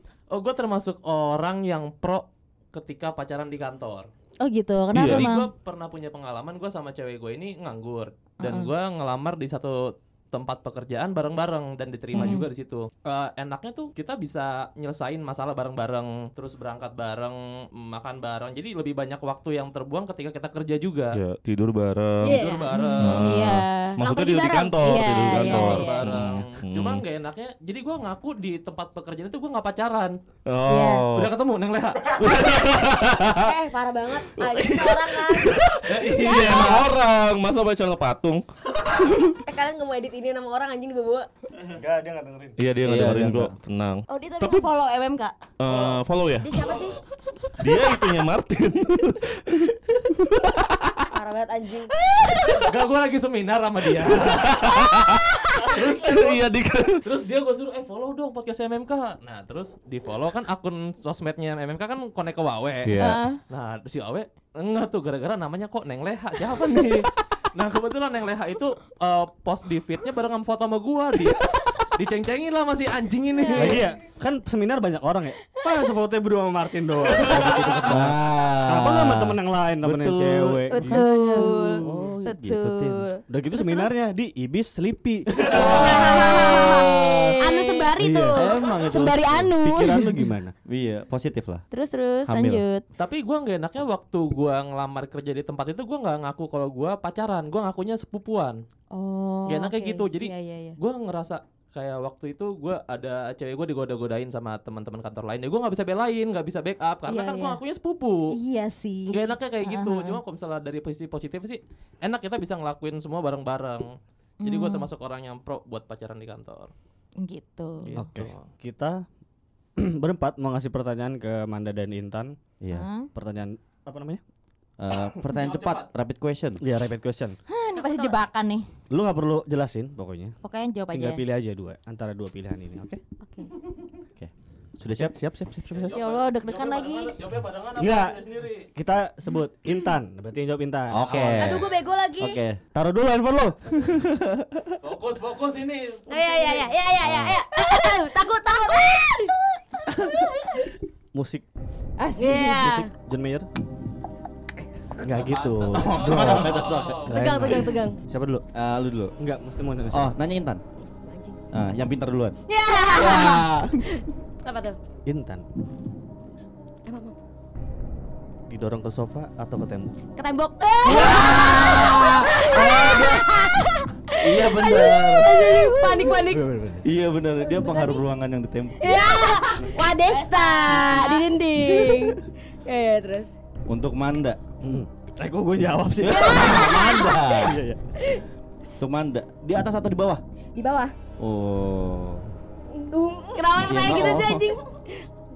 Oh, gue termasuk orang yang pro ketika pacaran di kantor. Oh gitu. Kenapa Iya. Jadi emang? gue pernah punya pengalaman gue sama cewek gue ini nganggur dan gue ngelamar di satu tempat pekerjaan bareng-bareng dan diterima Mm. juga di situ. Eh, enaknya tuh kita bisa nyelesain masalah bareng-bareng, terus berangkat bareng, makan bareng. Jadi lebih banyak waktu yang terbuang ketika kita kerja juga. ya tidur bareng Iya. Tidur bareng. Ah. Iya. maksudnya Pulang tidur di kantor bareng. tidur di Iya, kantor Kantor iya. bareng. Hmm. Cuma nggak enaknya, jadi gue ngaku di tempat pekerjaan itu gue nggak pacaran. oh Udah ketemu Neng Leha. Eh parah banget. Anjing orang kan. iya orang masa pacaran patung Eh kalian nggak mau edit ini nama orang anjing dibawa. Enggak, dia enggak dengerin. iya dia nggak Iya, dengerin kok tenang Oh dia tadi follow MMK. Eh, follow ya Dia siapa sih? dia itunya Martin Parah banget anjing. Enggak, gue lagi seminar sama dia. iya di Terus dia gue suruh, eh follow dong podcast MMK. Nah terus di follow kan akun sosmednya MMK kan konek ke Wawe. iya Nah si Awe enggak tuh gara-gara namanya kok Neng Leha siapa nih? Nah kebetulan Neng Leha itu eh, post di feednya bareng sama foto sama gua di diceng-cengin lah masih anjing ini. Lagi ya, kan seminar banyak orang ya. Masa fotonya berdua sama Martin doang. Ah. Kenapa nggak sama temen yang lain, temen yang Betul. cewek? Betul. Oh, gitu, Tin. Betul. Udah gitu seminarnya di Ibis Sleepy. Anu sembari Iya. tuh. Emang itu. Sembari anu. Pikiran lu gimana? Iya, positif lah. Terus terus Hamil. lanjut. Tapi gua nggak enaknya waktu gua ngelamar kerja di tempat itu gua nggak ngaku kalau gua pacaran, gua ngakunya sepupuan. Oh. Gak enak kayak oke. gitu, jadi- Iya iya iya. Gua ngerasa kayak waktu itu gua ada cewek gua digoda-godain sama teman-teman kantor lain. Ya gua nggak bisa belain, nggak bisa backup karena Iya, kan gua iya. ngakunya sepupu. Iya sih. Gak enaknya kayak gitu. Aha. Cuma kalau misalnya dari posisi positif sih enak kita bisa ngelakuin semua bareng-bareng. Jadi gua Hmm. termasuk orang yang pro buat pacaran di kantor. Gitu. Gitu. Oke. Kita berempat mau ngasih pertanyaan ke Manda dan Intan. Iya. Hah? Pertanyaan apa namanya? Eh, pertanyaan cepat, rapid question. Ya rapid question. Hah, ini pasti jebakan nih. Lu nggak perlu jelasin pokoknya. Pokoknya jawab aja. Tinggal pilih aja dua antara dua pilihan ini, oke? Oke. Oke. Sudah siap? Siap, siap, siap, siap. siap. Ya Allah, deg-degan lagi. Jawabnya barengan Enggak. Kita sebut Intan, berarti yang jawab Intan. Oke. Aduh gue bego lagi. Oke. Taruh dulu handphone lu. Fokus, fokus ini. Nah, ya ya ya ya ya ya. ya. takut takut. Musik, Iya. musik John Mayer. Enggak gitu. Tegang tegang tegang. Siapa dulu? Eh, lu dulu. Enggak, mesti mau nanya Oh, siapa? nanya Intan. Ah, yang pintar duluan. Ya. Apa tuh? Intan. Emang mau Didorong ke sofa atau ke tembok? ke tembok. Iya benar. panik panik. Iya benar. Dia pengharum ruangan yang di tembok. Ya. Wadesta di dinding. Ya, ya terus. Untuk Manda. Hmm. Eh kok gue jawab sih? Manda. Iya, iya. Untuk Manda. Di atas atau di bawah? Di bawah. Oh. Kenapa Iya, kayak gitu sih anjing?